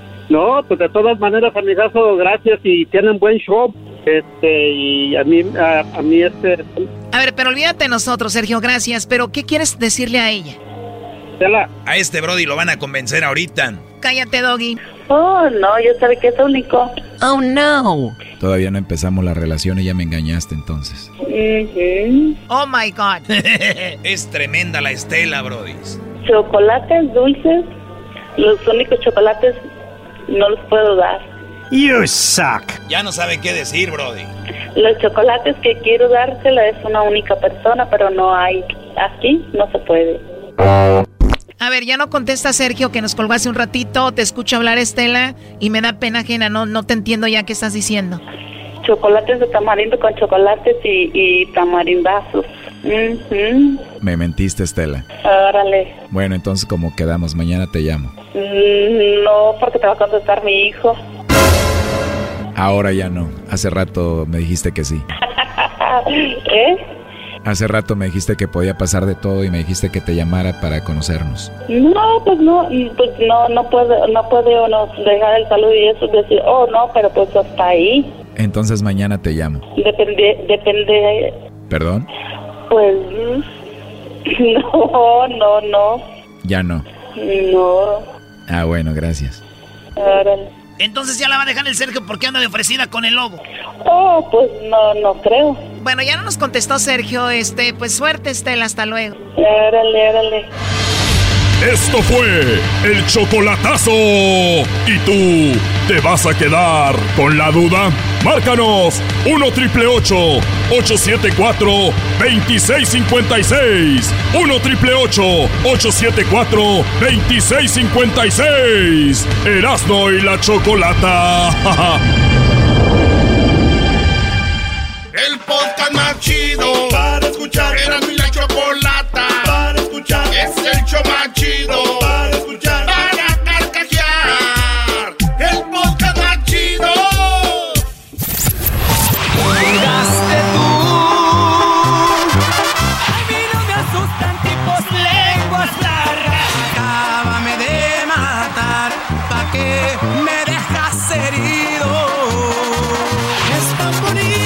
No, pues de todas maneras, amigazo, gracias y tienen buen show. Este, y a mí, a, a mí este... A ver, pero olvídate de nosotros, Sergio, gracias. Pero, ¿qué quieres decirle a ella? A este Brody lo van a convencer ahorita. Cállate, Doggy. Oh, no, yo sabía que es único. Oh, no. Todavía no empezamos la relación y ya me engañaste entonces. Oh, my God. es tremenda la Estela, Brody. Chocolates dulces, los únicos chocolates no los puedo dar. You suck. Ya no sabe qué decir, Brody. Los chocolates que quiero dársela es una única persona, pero no hay. Aquí no se puede. A ver, ya no contesta Sergio que nos colgó hace un ratito. Te escucho hablar Estela y me da pena ajena. No, no te entiendo ya qué estás diciendo. Chocolates de tamarindo con chocolates y, y tamarindazos. Ujú. Me mentiste, Estela. Órale. Bueno, entonces como quedamos, mañana te llamo. Mm, No, porque te va a contestar mi hijo. Ahora ya no. Hace rato me dijiste que sí. ¿Eh? Hace rato me dijiste que podía pasar de todo y me dijiste que te llamara para conocernos. No, pues no, mm, pues no, no puede, no puede uno dejar el saludo y eso decir, oh no, pero pues hasta ahí. Entonces mañana te llamo. Depende, depende, ¿Perdón? Pues no, no, no, Ya no. no. Ah, bueno, gracias. Órale. Entonces ya la va a dejar el Sergio porque anda de ofrecida con el lobo. Oh, pues no, no creo. Bueno, ya no nos contestó Sergio, este, pues suerte Estela, hasta luego. Órale, órale. Esto fue el chocolatazo. ¿Y tú te vas a quedar con la duda? Márcanos 1 triple 874 2656. 1 triple 874 2656. Erasno y la chocolata. El podcast más chido para escuchar. Era mi la chocolata para escuchar. Es el show más chido